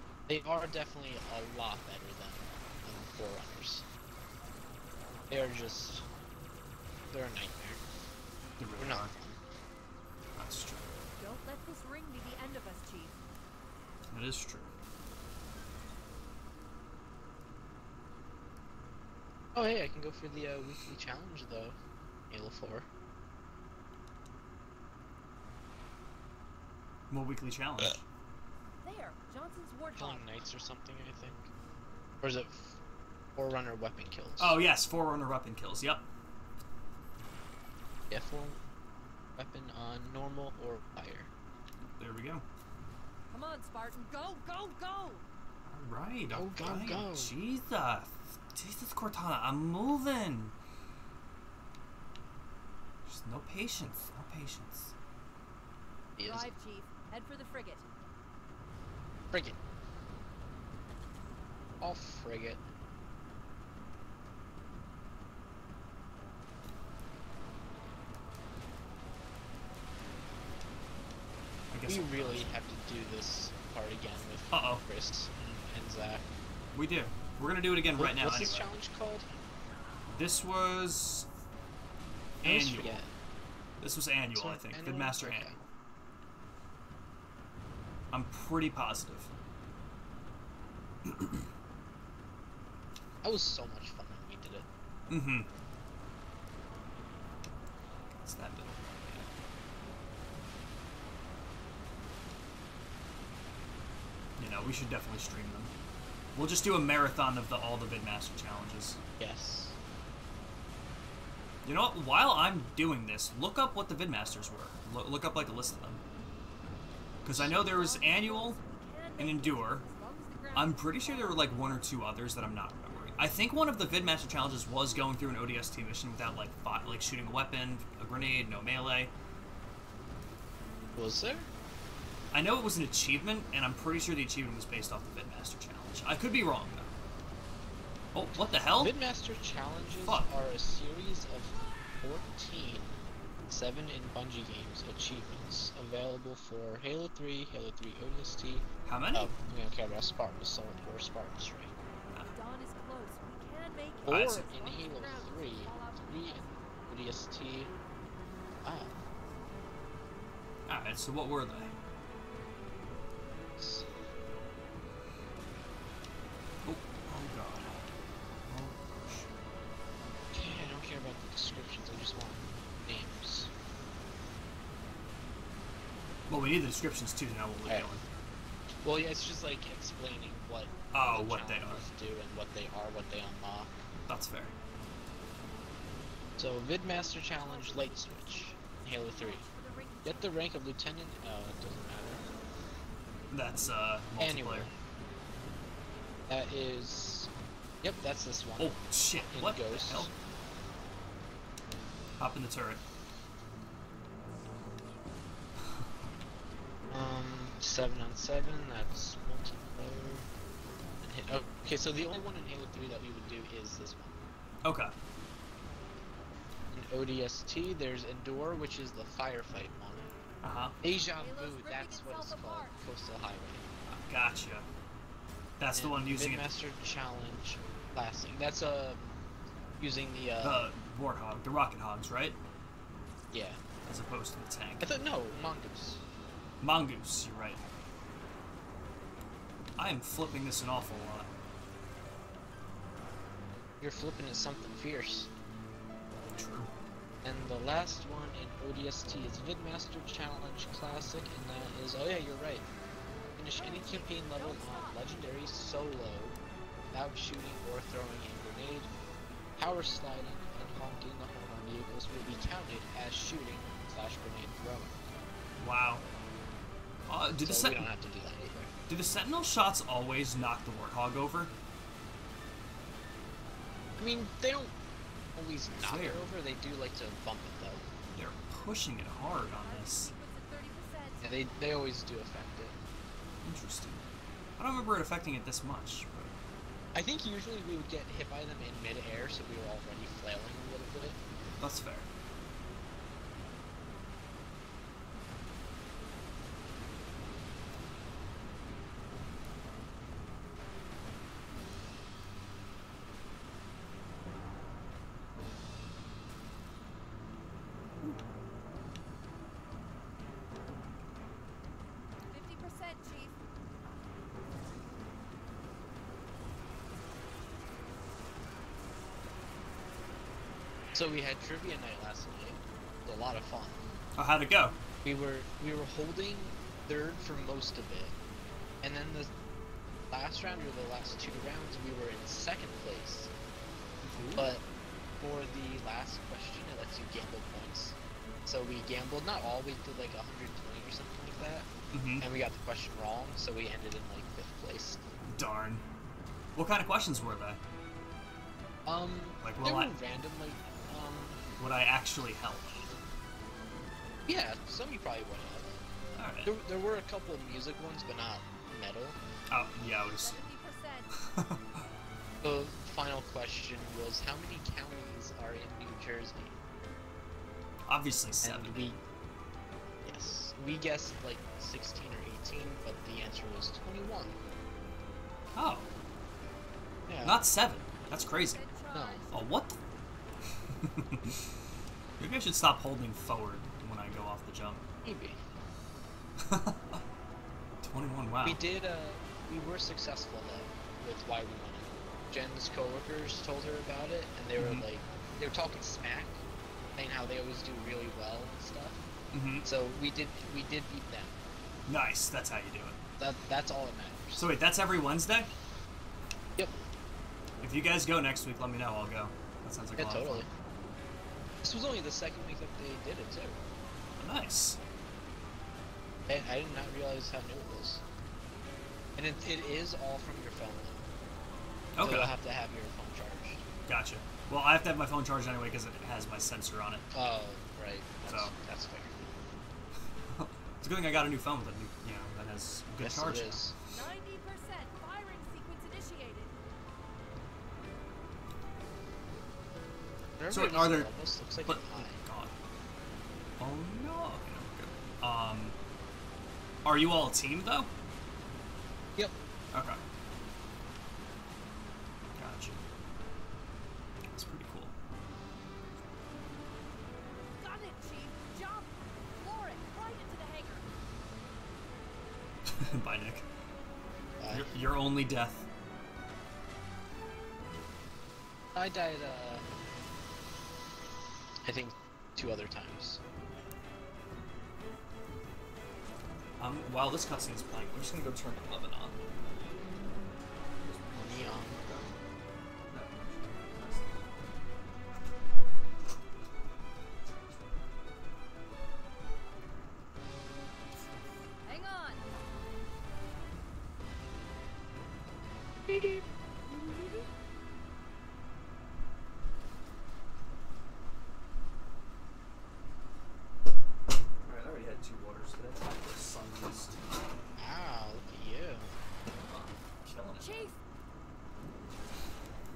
They are definitely a lot better than, than the Forerunners. They are just they're a nightmare. They They're not. That's true. Don't let this ring be the end of us, Chief. That is true. Oh hey, I can go for the uh, weekly challenge though. Halo 4. More weekly challenge. There, Johnson's warthog. Killing knights or something, I think. Or is it f- Forerunner weapon kills? Oh yes, Forerunner weapon kills. Yep. yeah, for weapon on normal or fire. There we go. Come on, Spartan, go, go, go! All right. Go, all go, right. go. Jesus, Jesus, Cortana, I'm moving. There's no patience. No patience. He is Drive, Chief. Head for the frigate. frigate. All frigate. I guess. We really have to do this part again with Uh-oh. Chris and, and Zach. We do. We're gonna do it again What- right now. What's this challenge called? This was annual. This was annual, I think. annual? Master Okay. annual. I'm pretty positive. That was so much fun when we did it. Mm-hmm. It's that bit. You know, we should definitely stream them. We'll just do a marathon of the all the Vidmaster challenges. Yes. You know what? While I'm doing this, look up what the Vidmasters were. Lo- look up like a list of them. Because I know there was annual and endure. I'm pretty sure there were like one or two others that I'm not remembering. I think one of the Vidmaster challenges was going through an ODST mission without like like shooting a weapon, a grenade, no melee. Was there? I know it was an achievement, and I'm pretty sure the achievement was based off the Vidmaster challenge. I could be wrong though. Oh, what the hell? Vidmaster challenges Fuck. are a series of 14 7 in Bungie games achievements available for Halo 3, Halo 3 ODST. How many? Oh, we don't care about Spartan Assault or Spartan Strike. Dawn is close. We can make it. Or I see. in Halo 3, 3 in ODST. Ah, Alright, so what were they? We need the descriptions too to know what we're Alright. doing. Well, yeah, it's just like explaining what Oh, the what they are. do and what they are, what they unlock. That's fair. So, Vidmaster Challenge Light Switch, Halo 3. Get the rank of Lieutenant. Oh, it doesn't matter. That's uh multiplayer. Anyway. That is. Yep, that's this one. Oh shit! In What Ghost. the hell? Hop in the turret. Um, seven on seven. That's multiplayer. And hit, oh, okay, so the only one in Halo 3 that we would do is this one. Okay. In ODST, there's Endure, which is the firefight one. Uh huh. Deja Halo's Vu, that's what it's itself called. apart. Coastal Highway. Gotcha. That's the one using it. Vidmaster Challenge Classic. That's uh using the uh The warthog, the rocket hogs, right? yeah. As opposed to the tank. I thought no mongoose. Mongoose, you're right. I am flipping this an awful lot. You're flipping it something fierce. True. And the last one in ODST is Vidmaster Challenge Classic, and that is oh yeah, you're right. Finish any campaign level on Legendary solo without shooting or throwing a grenade. Power sliding and honking the horn on vehicles will be counted as shooting slash grenade throwing. Wow. Uh, do the so we sen- don't have to do that either. do the sentinel shots always knock the warthog over? I mean, they don't always knock it over. They do like to bump it though. They're pushing it hard on this. Yeah, they they always do affect it. Interesting. I don't remember it affecting it this much. But I think usually we would get hit by them in mid-air, so we were already flailing a little bit. that's fair. So we had trivia night last night. It was a lot of fun. Oh, how'd it go? We were we were holding third for most of it, and then the last round or the last two rounds we were in second place. But for the last question, it lets you gamble points. So we gambled not all, we did like 120 or something like that, Mm-hmm. and we got the question wrong, so we ended in like fifth place. Darn. What kind of questions were they? Um, Like, they were I- random, like Um, would I actually help? yeah, some you probably would have. Alright. There, there were a couple of music ones, but not metal. Oh, yeah, I. Seventy percent. The final question was how many counties are in New Jersey? Obviously seven. And we, yes, we guessed like 16 or 18, but the answer was 21. Oh, Yeah. not seven. That's crazy. No. Oh, what? the- Maybe I should stop holding forward when I go off the jump. maybe. 21, wow. We did. Uh, we were successful though with why we won it. Jen's coworkers told her about it, and they were Mhm. like, they were talking smack, saying how they always do really well and stuff. hmm So we did. We did beat them. Nice, that's how you do it. That that's all that matters. So wait, that's every Wednesday? Yep. If you guys go next week, let me know. I'll go. That sounds like Yeah, a lot totally. of This was only the second week that they did it too. fun. Nice. I, I did not realize how new it was. And it, it is all from your phone. though. So Okay, you'll have to have your phone charged. gotcha. Well, I have to have my phone charged anyway because it has my sensor on it. Oh, right. That's, So. that's fair. It's a good thing I got a new phone with a new, you know, that has good yes, charge. it now. is. So are there- Almost looks like But an eye. God. Oh no. Okay, no. Um, are you all a team though? Yep. Okay. Gotcha. That's pretty cool. Got it, Chief. Jump. Floor it. Right into the hangar Bye, Nick. Bye. Your, your only death. I died, uh, I think two other times. Um, while this cutscene is playing, we're just gonna go turn 11 on. Neon.